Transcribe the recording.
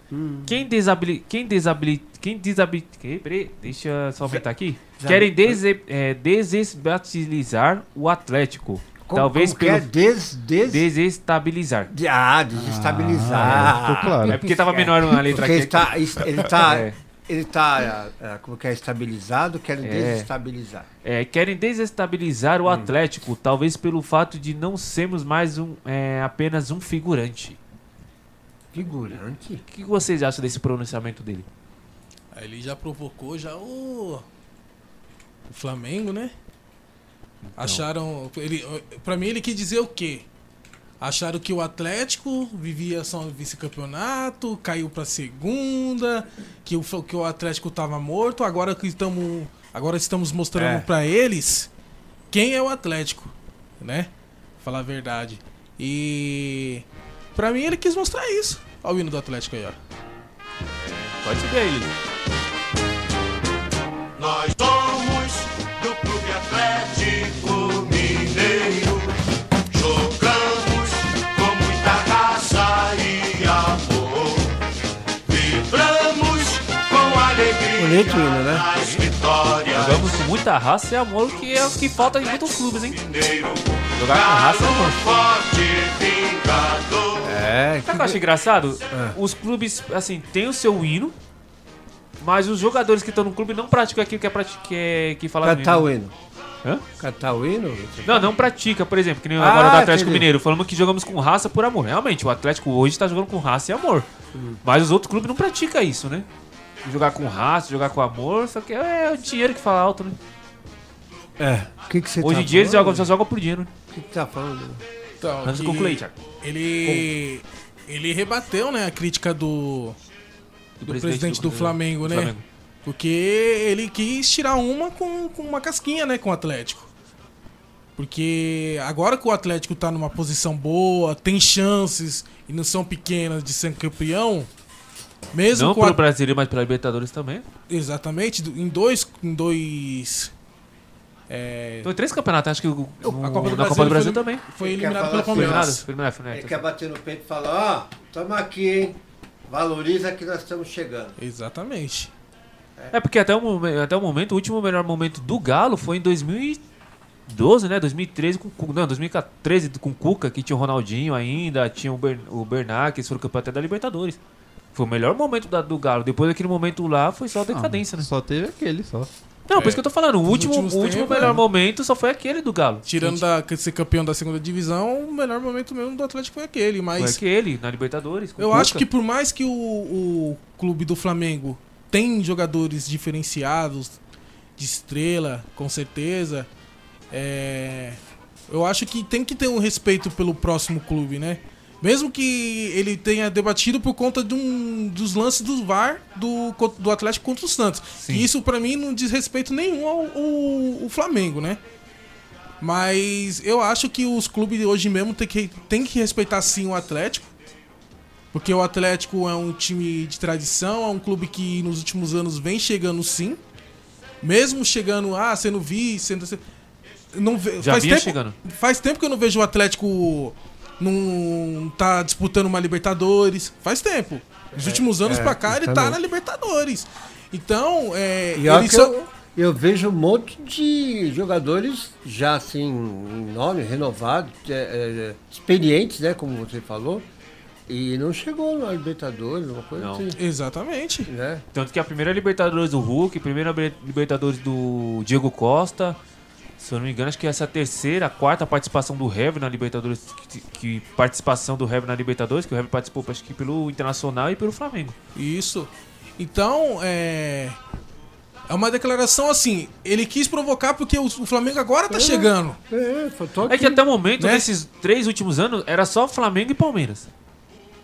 Hum. Quem desabili... Quem desabili... Quem desabili... que- Peraí, deixa eu só aumentar aqui. já- Querem dese... é, desestabilizar o Atlético. Como- Talvez como que é? Des- des- Desestabilizar. Ah, desestabilizar. Ah, ficou claro. É porque tava menor uma letra Porque aqui. Está, es- ele tá, É. ele tá ah, ah, como que é, estabilizado, quero É. desestabilizar. É, querem Hum. desestabilizar o Atlético, talvez pelo fato de não sermos mais um, é, apenas um figurante. Figurante? O que vocês acham desse pronunciamento dele? Aí ele já provocou já o, o Flamengo, né? Então. Acharam, ele, para mim ele quis dizer o quê? Acharam que o Atlético vivia só no vice-campeonato, caiu pra segunda, que o, que o Atlético tava morto, agora que estamos agora estamos mostrando É. pra eles quem é o Atlético, né? Falar a verdade. E pra mim ele quis mostrar isso. Olha o hino do Atlético aí, ó. Pode seguir aí, Nós somos do Clube Atlético Mineiro. Jogamos com muita raça e amor. Vibramos com alegria Bonito hino, né? nas vitórias. Jogamos com muita raça e amor, que é o que falta em muitos clubes, hein? Mineiro, Jogar com raça é e amor. forte, vingador. É, Sabe o que eu acho engraçado? Ah. Os clubes, assim, têm o seu hino, mas os jogadores que estão no clube não praticam aquilo que é, prati- que é que fala no Cantar o hino. Hã? Cantar o hino? Não, não pratica, por exemplo, que nem Ah, agora do Atlético entendi. Mineiro. Falamos que jogamos com raça por amor. Realmente, o Atlético hoje tá jogando com raça e amor. Hum. Mas os outros clubes não praticam isso, né? Jogar com raça, jogar com amor, só que é o dinheiro que fala alto, né? É. O que, que você hoje tá em dia eles falando? jogam, só jogam por dinheiro. né? O que, que tá falando? Então, Mas que conclui, Thiago. Ele. Ele rebateu, né, a crítica do. Do, presidente presidente do- do, Flamengo, do né? Flamengo. Porque ele quis tirar uma com, com uma casquinha, né, com o Atlético. Porque agora que o Atlético tá numa posição boa, tem chances e não são pequenas de ser campeão, mesmo não com o pro Atlético. Brasileiro, mas pra Libertadores também. Exatamente, do- em dois. Em dois. É... Então, três campeonatos, acho que o- a Copa do na Copa Brasil do Brasil foi- É também. foi Ele quer eliminado falar pelo Palmeiras. assim, Foi né? eliminado, foi eliminado. Ele quer bater no peito e falar, ó, tamo aqui, hein? Valoriza que nós estamos chegando. Exatamente. É porque até o, momen- até o momento, o último melhor momento do Galo foi em 2012, né? 2013 com o Cuca. Não, 2013 com o Cuca, que tinha o Ronaldinho ainda, tinha o, Ber, o Bernard, que eles foram campeão até da Libertadores. Foi o melhor momento da- do Galo. Depois daquele momento lá foi só decadência, né? Só teve aquele, só. Não, por isso que eu tô falando, o Ah, é. Nos último, últimos o último tempos, melhor né? momento só foi aquele do Galo. Tirando da, que ser campeão da segunda divisão, o melhor momento mesmo do Atlético foi aquele, Foi mas aquele, na Libertadores. com o eu Cuca. acho que por mais que o, o clube do Flamengo tem jogadores diferenciados, de estrela, com certeza, é, eu acho que tem que ter um respeito pelo próximo clube, né? Mesmo que ele tenha debatido por conta de um, dos lances do VAR do, co- do Atlético contra o Santos. E isso pra mim não diz respeito nenhum ao, ao- ao Flamengo, né? Mas eu acho que os clubes hoje mesmo tem que, tem que respeitar sim o Atlético. Porque o Atlético é um time de tradição, é um clube que nos últimos anos vem chegando sim. Mesmo chegando, ah, sendo vice, sendo. Não ve- Já faz vinha tempo, chegando. Faz tempo que eu não vejo o Atlético não tá disputando uma Libertadores. Faz tempo. Nos É, últimos anos é, pra cá ele tá exatamente. na Libertadores. Então, é, E olha ele que só- eu, eu vejo um monte de jogadores já assim, em nome, renovados, é, é, experientes, né? Como você falou. E não chegou na Libertadores, uma coisa Não. assim. Exatamente. Né? Tanto que a primeira Libertadores do Hulk, a primeira Be- Libertadores do Diego Costa. Se eu não me engano, acho que essa é a terceira, a quarta participação do Heavy na Libertadores. Que, que participação do Heavy na Libertadores, que o Heavy participou, acho que pelo Internacional e pelo Flamengo. Isso. Então, é. É uma declaração assim. Ele quis provocar porque o o Flamengo agora tá chegando. É, foi tô É que até o momento, Né? nesses três últimos anos, era só Flamengo e Palmeiras.